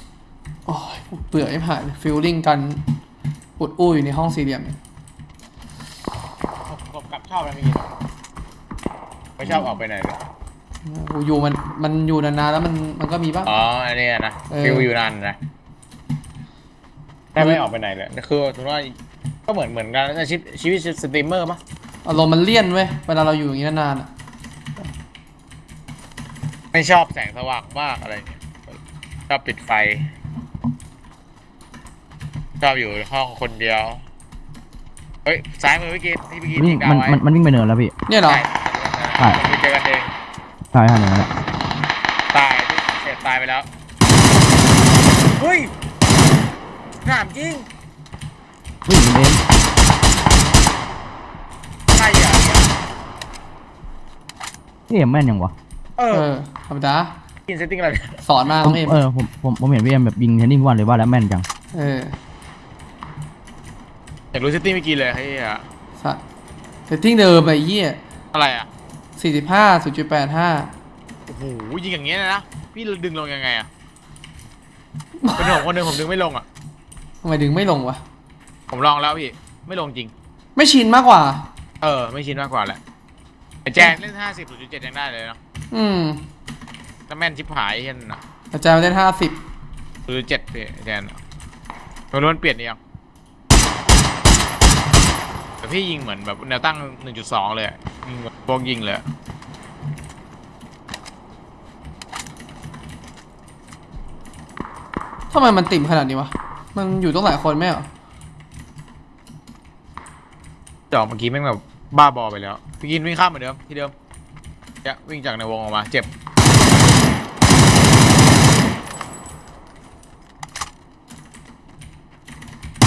โอ้ยกูเบื่อไม่ผ่านฟิลลิ่งกันอุดอู้อยู่ในห้องสี่เหลี่ยมเนี่ยผมกลับชอบนะพี่ยินไม่ชอบออกไปไหนเลยกูอยู่มันมันอยู่นานๆแล้วมันมันก็มีบ้างอ๋ออันนี้นะเออฟิลอยู่นั่นนะ แค่ไม่ออกไปไหนเลยคือถือว่าก็เหมือนเหมือนกันนะชีวิตชีวิตสตรีมเมอร์ปะอารมณ์มันเลี่ยนเว้ยเวลาเราอยู่อย่างนี้นานๆอะไม่ชอบแสงสว่างมากอะไรเงี้ยชอบปิดไฟ ชอบอยู่ห้องคนเดียว เฮ้ยซ้ายมือเมื่อกี้ที่เมื่อกี้วิ่ทิ้งงดามันวไว้มันมันวิ่งไปเนินแล้วพี่เนี่ยเหรอใช่ใช่ไปเจอกันเองใช่ใช่เนินแล้วตายเสร็จตายไปแล้วเฮ้ย ถามจริงวิ่งเล่นใช่อะพี่เอ็มแม่นยังวะเอเอออธรรมดากินเซตติ้งอะไรเนี่ยสอนมาผน้มองเอ็มเออผมผมผมเห็นพี่เอ็มแบบยิงเทนนิสทุกวันเลยว่าแล้วแม่นจังเอออยากรู้เซตติ้งเมื่อกี้เลยเฮ้ยอะสัตว์เซตติ้งเดิมไอ้เหี้ยอะไรอะสี่สิบห้าศูนย์จุดแปดห้าโอ้โหยิงอย่างเงี้ยเลยนะพี่ดึงลงยังไงอะเป็นผมคนหนึ่งผมดึงไม่ลงอะ ทำไมดึงไม่ลงวะ ผมลองแล้วพี่ ไม่ลงจริง ไม่ชินมากกว่า เออ ไม่ชินมากกว่าแหละไอ้แจนเล่นห้าสิบศูนย์จุดเจ็ดยังได้เลยเนาะอืมถ้าแม่นชิบหายเห็นนะอาจารย์มาเล่นห้าสิบศูนย์จุดเจ็ดพี่ไอ้แจนอะไม่รู้มันเปลี่ยนยังแต่พี่ยิงเหมือนแบบแนวตั้ง1.2เลยอะยิงแบบพวกยิงเลยอะทำไมมันติ่มขนาดนี้วะ มันอยู่ต้องหลายคนไหมเหรอจอกเมื่อกี้แม่งแบบบ้าบอไปแล้วพี่กินวิ่งข้ามเหมือนเดิมที่เดิมจะวิ่งจากในวงออกมาเจ็บ